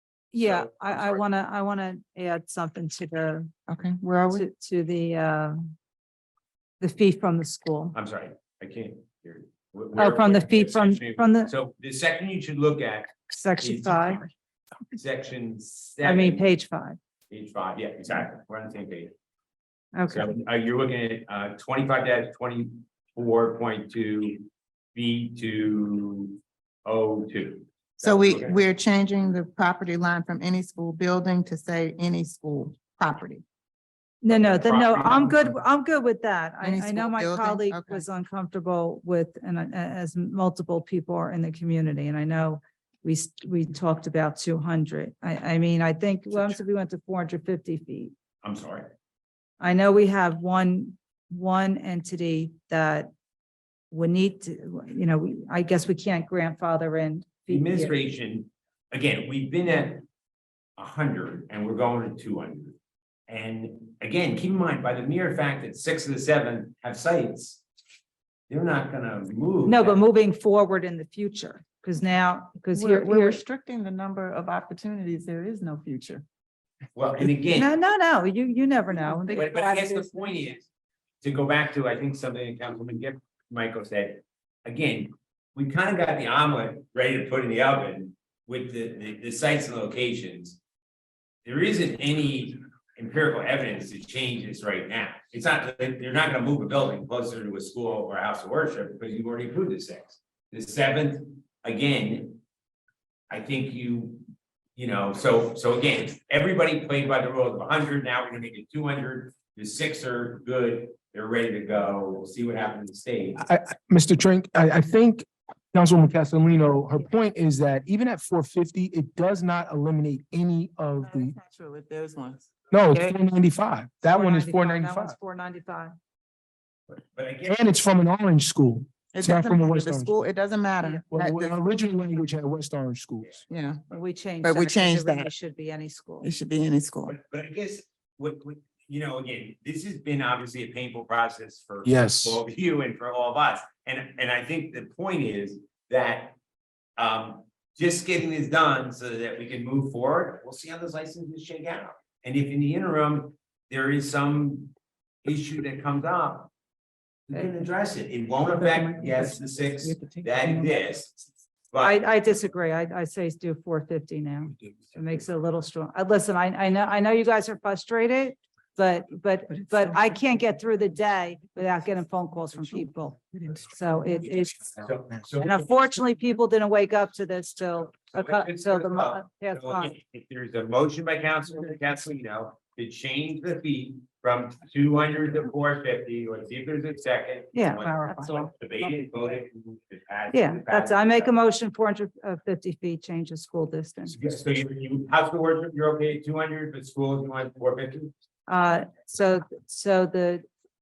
Yeah, So, I'm I, I sorry. wanna, I wanna add something to the, Okay, where are we? to, to the, uh, the fee from the school. I'm sorry, I can't hear. you. Where- Oh, Uh, where- from the where- fee, what from, section you- from the So the section you should look at, section is- five, section I mean, seven, page five. page five, yeah, exactly, we're on the same page. Okay, So uh, you're looking at twenty-five twenty-four point two B two oh two. So we, Okay. we're changing the property line from any school building to say any school property. no, no, the, no, Property I'm good, owner. I'm good with that. I, Any I know school my building? colleague Okay. was uncomfortable with, and uh, as multiple people are in the community, and I know we, s- we talked about two hundred. I, I mean, I think, well, we went to four hundred fifty feet. I'm sorry, I know we have one, one entity that would need to, you know, we- I guess we can't grandfather in. the fee here. administration, again, we've been at hundred and we're going to two hundred. And again, keep in mind, by the mere fact that six of the seven have sites, they're not gonna move. No, but that. moving forward in the future, because now, because here, here, restricting the number of opportunities. There is no future. Well, and again. no, no, no, you, you never know. But but I guess the point is, to go back to, I think something that Councilman Giff, Michael said, again, we kind of got the omelet ready to put in the oven with the, the, the sites and locations. There isn't any empirical evidence to change this right now. It's not, they're not gonna move a building closer to a school or a house of worship, because you've already approved the sixth. The seventh, again, I think you, you know, so, so again, everybody played by the rules of hundred, now we're gonna make it two hundred. The six are good, they're ready to go, we'll see what happens in the state. I, I- Mr. Trink, I, I think Councilwoman Castellino, her point is that even at four fifty, it does not eliminate any of the, True, if there's one. no, it's four ninety-five. That one is four ninety-five. Four ninety-five. But again, And it's from an orange school. It It's not doesn't from a matter. West The Orange. school, it doesn't matter. Well, That- the that- original language had West Orange schools. Yeah, We changed. But we that, 'cause it changed really that. Should be any school. it should be any school. but, but I guess, what, what, you know, again, this has been obviously a painful process for. Yes. all of you and for all of us. And, and I think the point is that, um, just getting this done so that we can move forward, we'll see how those licenses shake out. And if in the interim, there is some issue that comes up, we can address it. It won't affect, yes, the six that exists, but. I, I disagree. I, I say do four fifty now. It makes it a little strong. Uh, listen, I, I know, I know you guys are frustrated, but, but, but I can't get through the day without getting phone calls from people. So it is, So- so- and unfortunately, people didn't wake up to this till, a cou- It's till good the stuff. month. past So month. If if there's a motion by Councilman Castellino to change the fee from two hundred to four fifty, or see if there's a second. Yeah, Once- that's all. once Debated, voted. and it passed, Yeah, it that's, passed. I make a motion, four hundred uh, fifty feet change of school distance. So you, you, house of worship, you're okay at two hundred, but schools, you want four fifty? Uh, so, so the,